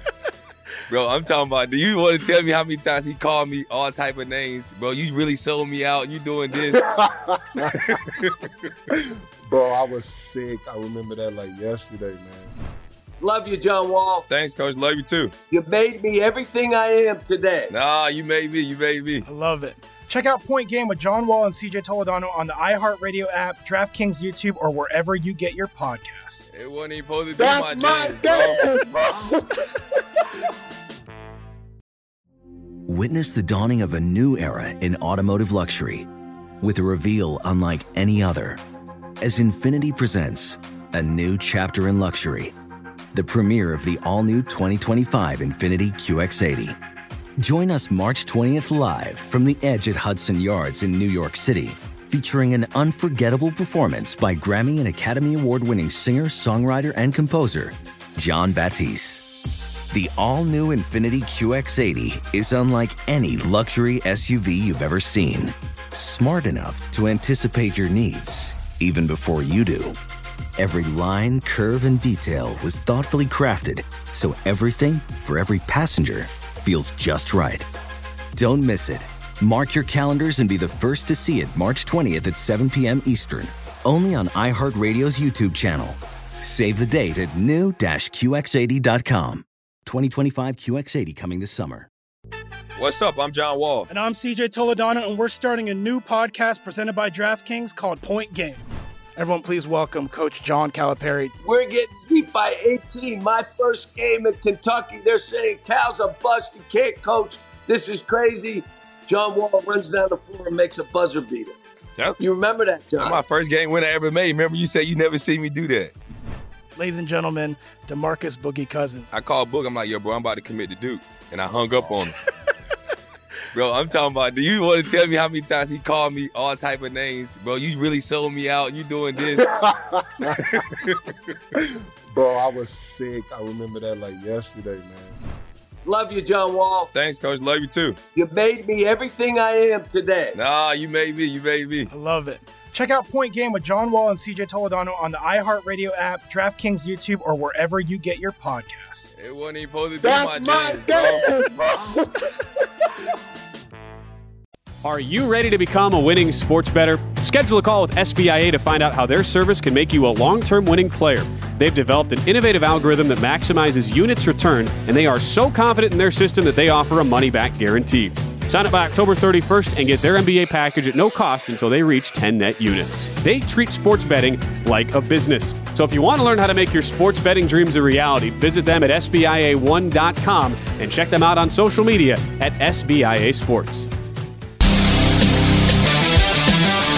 bro, I'm talking about. Do you want to tell me how many times he called me all type of names, bro? You really sold me out. You doing this? Bro, I was sick. I remember that like yesterday, man. Love you, John Wall. Thanks, coach. Love you too. You made me everything I am today. Nah, you made me. You made me. I love it. Check out Point Game with John Wall and CJ Toledano on the iHeartRadio app, DraftKings YouTube, or wherever you get your podcasts. It wasn't even supposed to be That's my, my jam, bro. Oh. Witness the dawning of a new era in automotive luxury with a reveal unlike any other as Infiniti presents a new chapter in luxury, the premiere of the all new 2025 Infiniti QX80. Join us March 20th live from the edge at Hudson Yards in New York City, featuring an unforgettable performance by Grammy and Academy Award winning singer, songwriter, and composer, John Batiste. The all new Infiniti QX80 is unlike any luxury SUV you've ever seen. Smart enough to anticipate your needs even before you do. Every line, curve, and detail was thoughtfully crafted so everything for every passenger feels just right. Don't miss it. Mark your calendars and be the first to see it March 20th at 7 p.m. Eastern, only on iHeartRadio's YouTube channel. Save the date at new-QX80.com. 2025 QX80 coming this summer. What's up? I'm John Wall. And I'm CJ Toledano, and we're starting a new podcast presented by DraftKings called Point Game. Everyone, please welcome Coach John Calipari. We're getting beat by 18. My first game in Kentucky, they're saying Cal's a bust. He can't coach. This is crazy. John Wall runs down the floor and makes a buzzer beater. Yep. You remember that, John? That's my first game win I ever made. Remember, you said you never seen me do that. Ladies and gentlemen, Demarcus Boogie Cousins. I called Book. I'm like, yo, bro, I'm about to commit to Duke, and I hung up on him. Bro, I'm talking about. Do you want to tell me how many times he called me all type of names, bro? You really sold me out. You doing this? Bro, I was sick. I remember that like yesterday, man. Love you, John Wall. Thanks, coach. Love you too. You made me everything I am today. Nah, you made me. You made me. I love it. Check out Point Game with John Wall and CJ Toledano on the iHeartRadio app, DraftKings YouTube, or wherever you get your podcasts. It wasn't even supposed to be That's my, my jam, bro. Are you ready to become a winning sports bettor? Schedule a call with SBIA to find out how their service can make you a long term winning player. They've developed an innovative algorithm that maximizes units returned, and they are so confident in their system that they offer a money back guarantee. Sign up by October 31st and get their MBA package at no cost until they reach 10 net units. They treat sports betting like a business. So if you want to learn how to make your sports betting dreams a reality, visit them at SBIA1.com and check them out on social media at SBIA Sports.